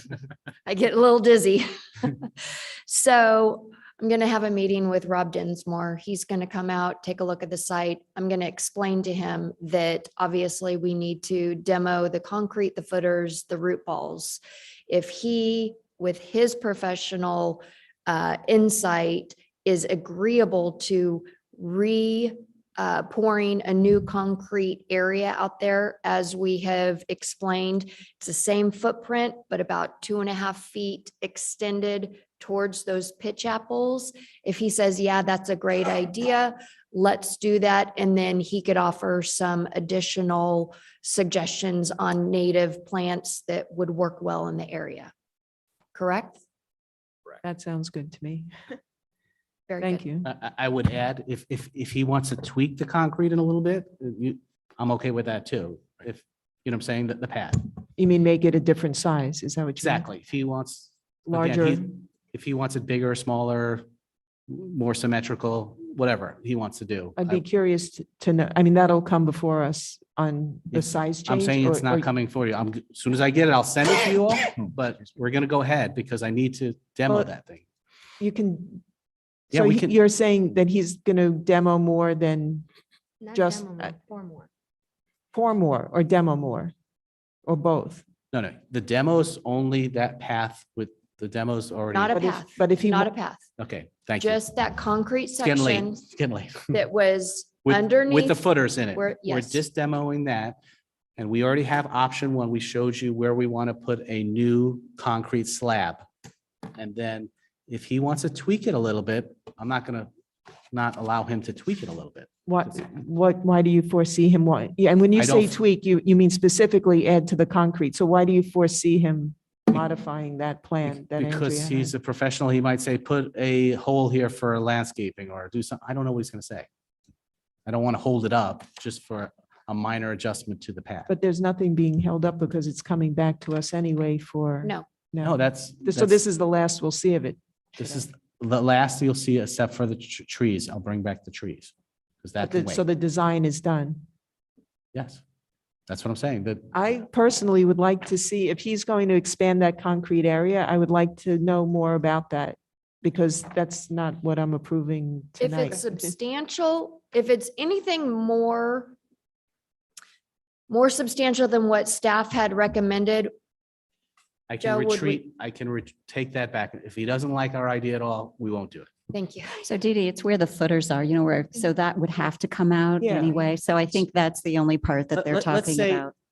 I get a little dizzy. So I'm going to have a meeting with Rob Dinsmore. He's going to come out, take a look at the site. I'm going to explain to him that obviously we need to demo the concrete, the footers, the root balls. If he, with his professional uh, insight, is agreeable to re uh, pouring a new concrete area out there. As we have explained, it's the same footprint, but about two and a half feet extended towards those pitch apples. If he says, yeah, that's a great idea, let's do that. And then he could offer some additional suggestions on native plants that would work well in the area. Correct? That sounds good to me. Very good. Thank you. I, I- I would add, if, if, if he wants to tweak the concrete in a little bit, uh, you, I'm okay with that too. If, you know what I'm saying, the, the pad. You mean make it a different size? Is that what you? mean? Exactly. If he wants, Again, Larger, he's- if he wants it bigger, smaller, more symmetrical, whatever he wants to do. I'd be curious t- to know, I mean, that'll come before us on the It's- size change. I'm saying it's or- Hmm. not or- coming for you. I'm, g- as soon as I get it, I'll send it to you all, but we're gonna go ahead because I need to demo Well, that thing. You can, Yeah, so we he- can- you're saying that he's going to demo more than Not Just, demo, uh, form work. pour more or demo more? Or both? No, no, the demo's only that path with, the demo's already. Not a But if- path. But if he, Not a wa- path, Okay, thank you. just that concrete It's getting late, section it's getting late. that was Hmm. With- With the underneath footers in it. where- We're yes. just demoing that. And we already have option one. We showed you where we want to put a new concrete slab. And then if he wants to tweak it a little bit, I'm not gonna not allow him to tweak it a little bit. what, what, why do you foresee him, wa- yeah, and when you I don't say f- tweak, you, you mean specifically add to the concrete. So why do you foresee him modifying that plan? that Because Andrea he's had? a professional, he might say, put a hole here for landscaping or do some, I don't know what he's gonna say. I don't want to hold it up just for a minor adjustment to the path. But there's nothing being held up because it's coming back to us anyway for. No. No, that's. This- So that's- this is the last we'll see of it. This is the last you'll see except for the tr- trees. I'll bring back the trees. Because that But can the- So wait. the design is done. Yes. That's what I'm saying. That I personally would like to see if he's going to expand that concrete area, I would like to know more about that because that's not what I'm approving if tonight. it's substantial, if it's anything more more substantial than what staff had recommended, I Joe, can would we- retreat, I can ret- take that back. If he doesn't like our idea at all, we won't do it. thank you. So Dee Dee, it's where the footers are, you know, where, Mm-hmm. so that would have to come out Yeah. anyway. So I think that's the only part Let- that they're let- let's talking say- about.